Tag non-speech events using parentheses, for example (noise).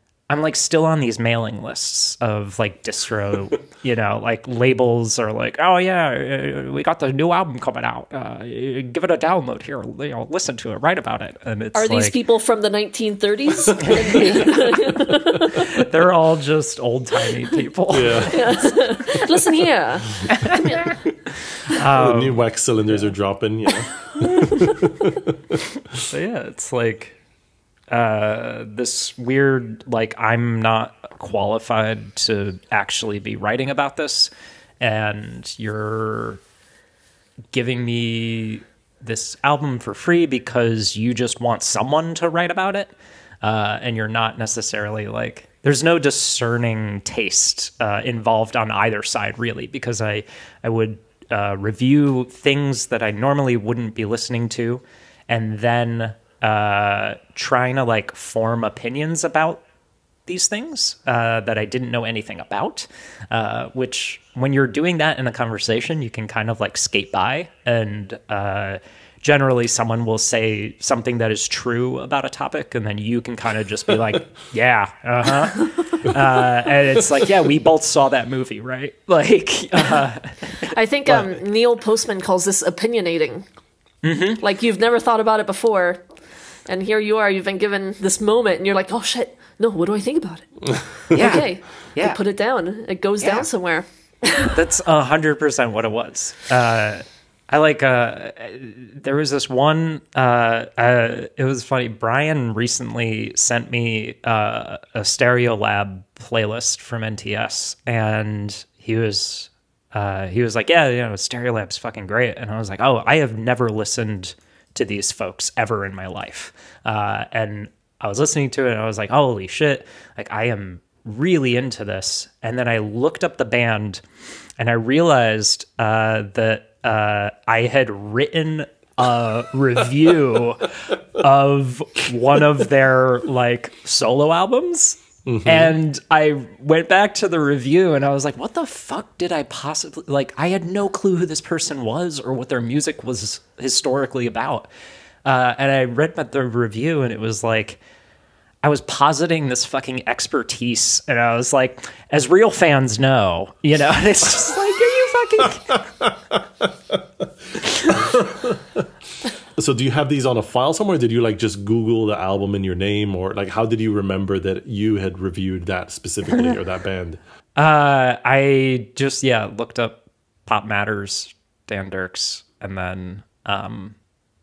I'm like still on these mailing lists of like distro, (laughs) you know, like labels are like, oh yeah, uh, we got the new album coming out. Uh, give it a download here. You know, listen to it, write about it. And it's Are these people from the 1930s? (laughs) (laughs) they're all just old timey people. Yeah. Listen here. the new wax cylinders are dropping. You know? So yeah, it's like uh, this weird like I'm not qualified to actually be writing about this, and you're giving me this album for free because you just want someone to write about it, uh, and you're not necessarily like there's no discerning taste uh, involved on either side really because I I would uh, review things that I normally wouldn't be listening to, and then uh, trying to like form opinions about these things uh, that I didn't know anything about. Uh, which, when you're doing that in a conversation, you can kind of like skate by, and uh, generally, someone will say something that is true about a topic, and then you can kind of just be like, (laughs) "Yeah, uh-huh. uh and it's like, "Yeah, we both saw that movie, right?" (laughs) Like, uh, I think um, Neil Postman calls this opinionating. Mm-hmm. Like you've never thought about it before, and here you are. You've been given this moment, and you're like, "Oh shit! No, what do I think about it?" (laughs) yeah, Okay, Yeah. I put it down. It goes Yeah. down somewhere. (laughs) That's a hundred percent what it was. Uh, I like. Uh, there was this one. Uh, uh, it was funny. Brian recently sent me uh, a Stereolab playlist from NTS, and he was uh, he was like, "Yeah, you know, Stereolab's fucking great," and I was like, "Oh, I have never listened to these folks ever in my life," uh, and I was listening to it, and I was like, "Holy shit!" Like, I am really into this. And then I looked up the band and I realized uh, that uh, I had written a review (laughs) of one of their like solo albums. And I went back to the review and I was like, what the fuck did I possibly like? I had no clue who this person was or what their music was historically about. Uh, and I read the review and it was like, I was positing this fucking expertise, and I was like, as real fans know, you know, (laughs) and it's just like, are you fucking? (laughs) So do you have these on a file somewhere? Did you like just Google the album in your name, or like how did you remember that you had reviewed that specifically or that band? (laughs) Uh, I just yeah looked up PopMatters, Dan Derks, and then um,